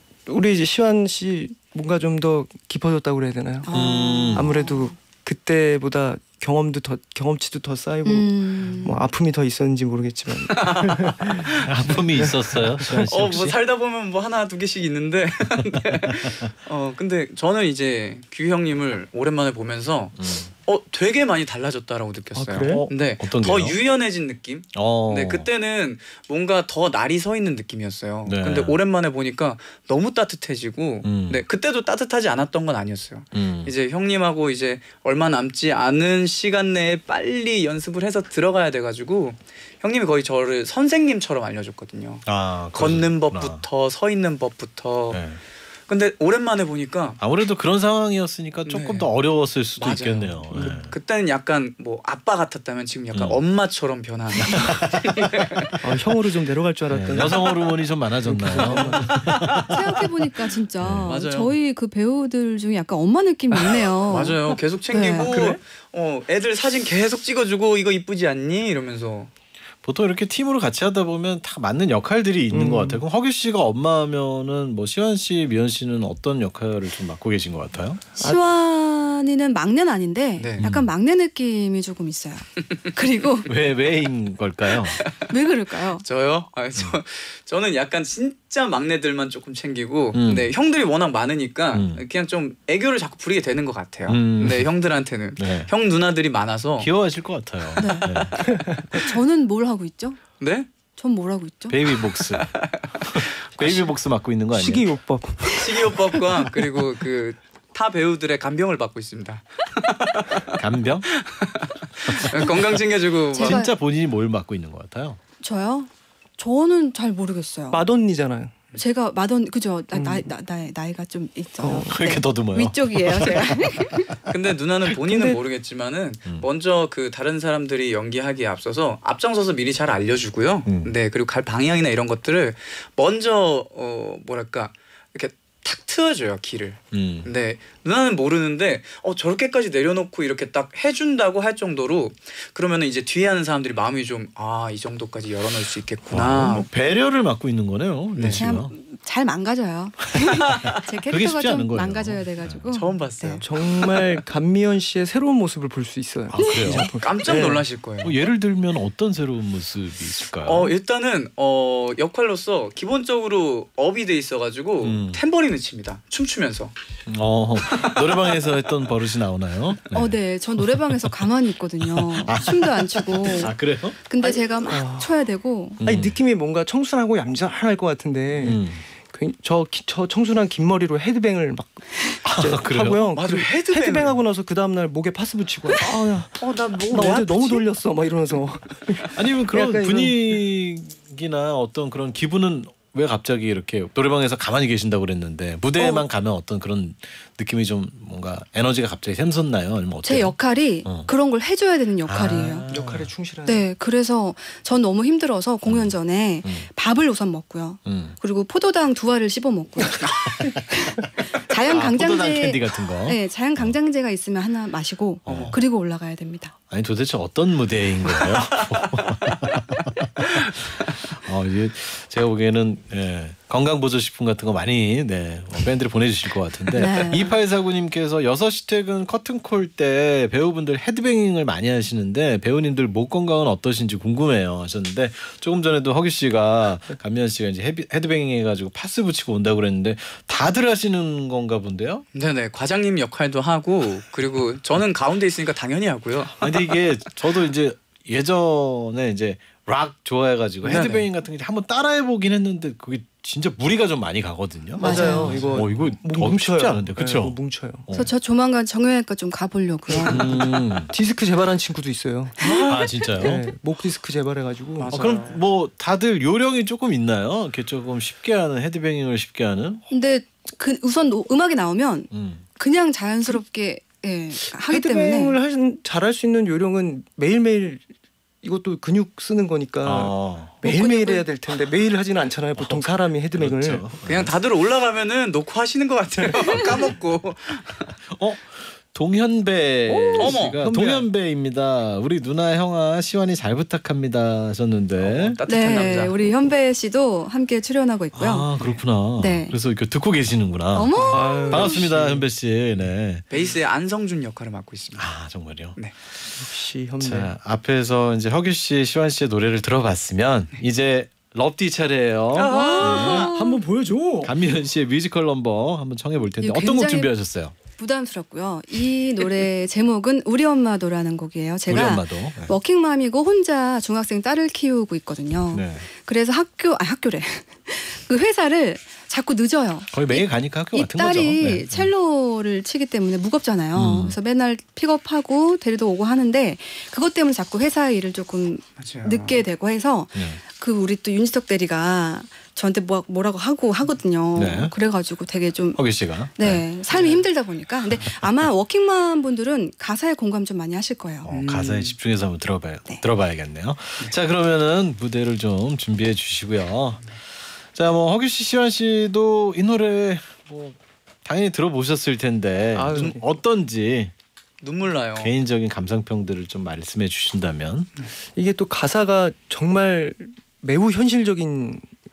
우리 이제 시완 씨 뭔가 좀 더 깊어졌다고 그래야 되나요? 음. 아무래도 그때보다 경험도 더 경험치도 더 쌓이고 음. 뭐 아픔이 더 있었는지 모르겠지만 아픔이 있었어요, 어? 뭐 살다 보면 뭐 하나 두 개씩 있는데. 네. 어, 근데 저는 이제 규 형님을 오랜만에 보면서 음. 어, 되게 많이 달라졌다라고 느꼈어요. 아, 그래요? 어, 네. 더? 유연해진 느낌? 어. 네, 그때는 뭔가 더 날이 서 있는 느낌이었어요. 네. 근데 오랜만에 보니까 너무 따뜻해지고, 음. 네, 그때도 따뜻하지 않았던 건 아니었어요. 음. 이제 형님하고 이제 얼마 남지 않은 시간 내에 빨리 연습을 해서 들어가야 돼가지고 형님이 거의 저를 선생님처럼 알려줬거든요. 아, 걷는. 법부터 서 있는 법부터. 네. 근데 오랜만에 보니까 아무래도 그런 상황이었으니까 조금 네. 더 어려웠을 수도 맞아요. 있겠네요. 네. 그 때는 약간 뭐 아빠 같았다면 지금 약간 음. 엄마처럼 변한. 아, 형으로 좀 내려갈 줄 네, 알았더니 여성 호르몬이 좀 많아졌나요? 생각해 보니까 진짜 네. 저희 그 배우들 중에 약간 엄마 느낌이 있네요. 맞아요. 계속 챙기고 네. 그래? 어 애들 사진 계속 찍어주고 이거 이쁘지 않니 이러면서 보통 이렇게 팀으로 같이 하다 보면 다 맞는 역할들이 있는 음. 것 같아요. 그럼 허규 씨가 엄마면은 뭐 시환 씨, 미연 씨는 어떤 역할을 좀 맡고 계신 것 같아요? 시완이는 막내는 아닌데 네. 약간 막내 느낌이 조금 있어요. 그리고 왜 왜인 걸까요? 왜 그럴까요? 저요? 아, 저 저는 약간 진짜 막내들만 조금 챙기고 음. 네 형들이 워낙 많으니까 음. 그냥 좀 애교를 자꾸 부리게 되는 것 같아요. 음. 네 형들한테는 네. 형 누나들이 많아서 귀여워하실 것 같아요. 네. 저는 뭘 하고 있죠? 네 전 뭘 하고 있죠? 베이비복스. 베이비복스 맡고 있는 거 아니에요? 식이요법 식이요법과 그리고 그 타 배우들의 간병을 받고 있습니다. 간병? 건강 챙겨주고 막 제가- 진짜 본인이 뭘 맡고 있는 것 같아요? 저요? 저는 잘 모르겠어요. 맏언니잖아요. 제가 마던 그죠? 나, 음. 나, 나, 나, 나이가 좀 있어요. 어, 왜 이렇게 네. 더듬어요? 위쪽이에요, 제가. 근데 누나는 본인은 근데- 모르겠지만은 음. 먼저 그 다른 사람들이 연기하기에 앞서서 앞장서서 미리 잘 알려주고요. 음. 네 그리고 갈 방향이나 이런 것들을 먼저 어 뭐랄까 이렇게 탁 트어줘요 길을. 음. 네누 나는 모르는데 어 저렇게까지 내려놓고 이렇게 딱 해준다고 할 정도로 그러면은 이제 뒤에 하는 사람들이 마음이 좀 아 이 정도까지 열어놓을 수 와, 있겠구나. 뭐 배려를 맡고 있는 거네요, 네. 그냥 잘 망가져요. 제 그게 캐릭터가 쉽지 않은 좀 거예요. 망가져야 돼가지고. 처음 봤어요. 네. 정말 감미연 씨의 새로운 모습을 볼 수 있어요. 아 그래요? 깜짝 네. 놀라실 거예요. 뭐 예를 들면 어떤 새로운 모습이 있을까요? 어 일단은 어 역할로서 기본적으로 업이 돼 있어가지고 음. 탬버린을 칩니다. 춤추면서. 어, 노래방에서 했던 버릇이 나오나요? 어, 네. 저 노래방에서 가만히 있거든요. 춤도 안 추고. 아 그래요? 근데 제가 막 아. 쳐야 되고. 아니 음. 느낌이 뭔가 청순하고 얌전할 것 같은데 음. 그- 저, 기- 저 청순한 긴 머리로 헤드뱅을 막 아, 그래요? 하고요. 맞아요, 그리고 헤드뱅을. 헤드뱅 하고 나서 그 다음 날 목에 파스 붙이고 아나 어나 뭐 나 어제 너무 돌렸어 막 이러면서 아니면 그런 분위기나 어떤 그런 기분은 왜 갑자기 이렇게 노래방에서 가만히 계신다고 그랬는데 무대에만 가면 어떤 그런 느낌이 좀 뭔가 에너지가 갑자기 샘솟나요? 아니면 어때요? 제 역할이 어. 그런 걸 해줘야 되는 역할이에요. 아. 역할에 충실한 네. 그래서 전 너무 힘들어서 공연 전에 음. 밥을 우선 먹고요. 음. 그리고 포도당 두 알을 씹어 먹고요. 자연 아, 포도당 강장제. 캔디 같은 거. 네, 자연 강장제가 있으면 하나 마시고 어. 그리고 올라가야 됩니다. 아니 도대체 어떤 무대인 거예요? 어, 이제 제가 보기에는 예, 건강 보조식품 같은 거 많이 네, 어, 밴드를 보내주실 것 같은데 네. 2849님께서 6시 퇴근 커튼콜 때 배우분들 헤드뱅잉을 많이 하시는데 배우님들 목 건강은 어떠신지 궁금해요 하셨는데 조금 전에도 허규 씨가 감미연 씨가 이제 헤비, 헤드뱅잉 해가지고 파스 붙이고 온다고 그랬는데 다들 하시는 건가 본데요? 네네 과장님 역할도 하고 그리고 저는 가운데 있으니까 당연히 하고요. 아, 근데 이게 저도 이제 예전에 이제 락 좋아해가지고 네네. 헤드뱅잉 같은 게 한번 따라해보긴 했는데 그게 진짜 무리가 좀 많이 가거든요. 맞아요. 이거 어 이거 목더 뭉쳐요. 쉽지 않은데 네, 그렇죠? 목 뭉쳐요. 그래서 저 조만간 정형외과 좀 가보려고요. 음. 디스크 재발한 친구도 있어요. 아 진짜요? 네, 목 디스크 재발해가지고. 어, 그럼 뭐 다들 요령이 조금 있나요? 이렇게 조금 쉽게 하는 헤드뱅잉을 쉽게 하는? 근데 그 우선 노- 음악이 나오면 음. 그냥 자연스럽게 예, 하기 때문에 헤드뱅을 할- 잘할 수 있는 요령은 매일매일 이것도 근육 쓰는 거니까 아. 매일매일 해야 될 텐데 매일 하지는 않잖아요. 보통 사람이 헤드뱅을 그렇죠. 그냥 다들 올라가면은 놓고 하시는 것 같아요. 까먹고. 어 동현배 어머, 씨가. 동현배입니다. 우리 누나 형아 시완이 잘 부탁합니다 하셨는데. 어, 따뜻한 네, 남자. 우리 현배 씨도 함께 출연하고 있고요. 아 그렇구나. 네. 그래서 이거 듣고 계시는구나. 어머, 아유, 반갑습니다 역시, 현배 씨. 네. 베이스의 안성준 역할을 맡고 있습니다. 아 정말요. 역시 현배. 자 앞에서 이제 허규 씨, 시완 씨의 노래를 들어봤으면 이제 럽디 차례예요. 네. 아, 한번 보여줘. 감미연 씨의 뮤지컬 넘버 한번 청해 볼 텐데 어떤 곡 굉장히 준비하셨어요? 부담스럽고요. 이 노래 제목은 우리 엄마도라는 곡이에요. 우리 제가 엄마도. 네. 워킹맘이고 혼자 중학생 딸을 키우고 있거든요. 네. 그래서 학교 아 학교래 그 회사를 자꾸 늦어요. 거의 매일 가니까 학교 이 같은 딸이 거죠. 네. 첼로를 치기 때문에 무겁잖아요. 음. 그래서 맨날 픽업하고 데리러 오고 하는데 그것 때문에 자꾸 회사 일을 조금 맞아요. 늦게 되고 해서 네. 그 우리 또 윤지석 대리가 저한테 뭐, 뭐라고 하고 하거든요. 네. 그래가지고 되게 좀 허규 씨가. 네, 삶이 힘들다 보니까. 근데 아마 워킹맘 분들은 가사에 공감 좀 많이 하실 거예요. 어, 가사에 집중해서 한번 들어봐야 네. 들어봐야겠네요. 자 그러면은 무대를 좀 준비해 주시고요. 자 뭐 허규 씨, 시완 씨도 이 노래 뭐 당연히 들어보셨을 텐데 아유. 좀 어떤지 눈물 나요. 개인적인 감상평들을 좀 말씀해 주신다면. 이게 또 가사가 정말 매우 현실적인